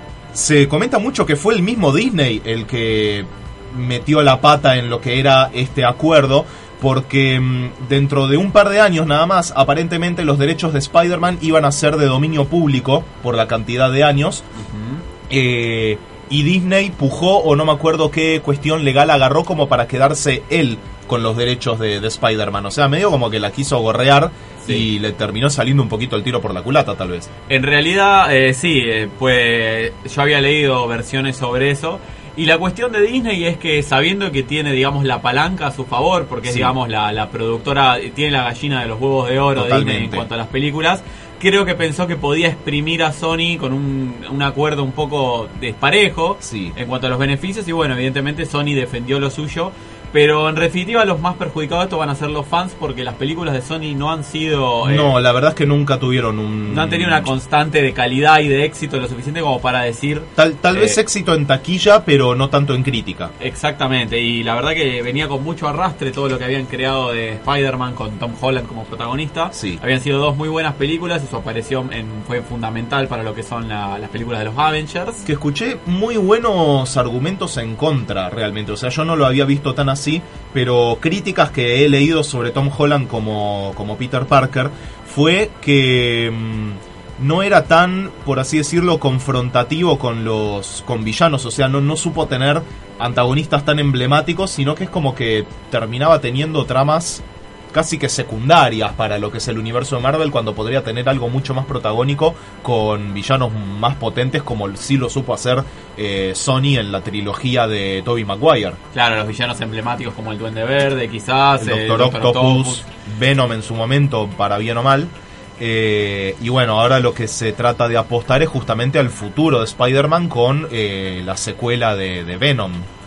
Se comenta mucho que fue el mismo Disney el que metió la pata en lo que era este acuerdo. Porque mm, dentro de un par de años nada más, aparentemente los derechos de Spider-Man iban a ser de dominio público por la cantidad de años. Eh, y Disney pujó o no me acuerdo qué cuestión legal agarró como para quedarse él con los derechos de, de Spider-Man. O sea, medio como que la quiso gorrear Sí. y le terminó saliendo un poquito el tiro por la culata, tal vez. En realidad, eh, sí, eh, pues yo había leído versiones sobre eso. Y la cuestión de Disney es que sabiendo que tiene, digamos, la palanca a su favor, porque es, digamos, la, la productora, tiene la gallina de los huevos de oro de. Disney en cuanto a las películas, creo que pensó que podía exprimir a Sony con un, un acuerdo un poco desparejo Sí. en cuanto a los beneficios. Y bueno, evidentemente Sony defendió lo suyo. Pero en definitiva los más perjudicados de esto van a ser los fans porque las películas de Sony no han sido... eh, No, la verdad es que nunca tuvieron un... no han tenido una constante de calidad y de éxito lo suficiente como para decir Tal, tal vez Eh, éxito en taquilla, pero no tanto en crítica. exactamente. Y la verdad que venía con mucho arrastre todo lo que habían creado de Spider-Man con Tom Holland como protagonista. Sí. Habían sido dos muy buenas películas y su aparición en- fue fundamental para lo que son la- las películas de los Avengers. que escuché muy buenos argumentos en contra realmente. O sea, yo no lo había visto tan así, pero críticas que he leído sobre Tom Holland como, como Peter Parker fue que mm, no era tan, por así decirlo, confrontativo con los con villanos. O sea, no, no supo tener antagonistas tan emblemáticos, sino que es como que terminaba teniendo tramas casi que secundarias para lo que es el universo de Marvel cuando podría tener algo mucho más protagónico con villanos más potentes como sí lo supo hacer eh, Sony en la trilogía de Tobey Maguire. Claro, los villanos emblemáticos como el Duende Verde, quizás. El el Doctor Doctor Octopus, Venom en su momento, para bien o mal. Eh, y bueno, ahora lo que se trata de apostar es justamente al futuro de Spider-Man con eh, la secuela de, de Venom.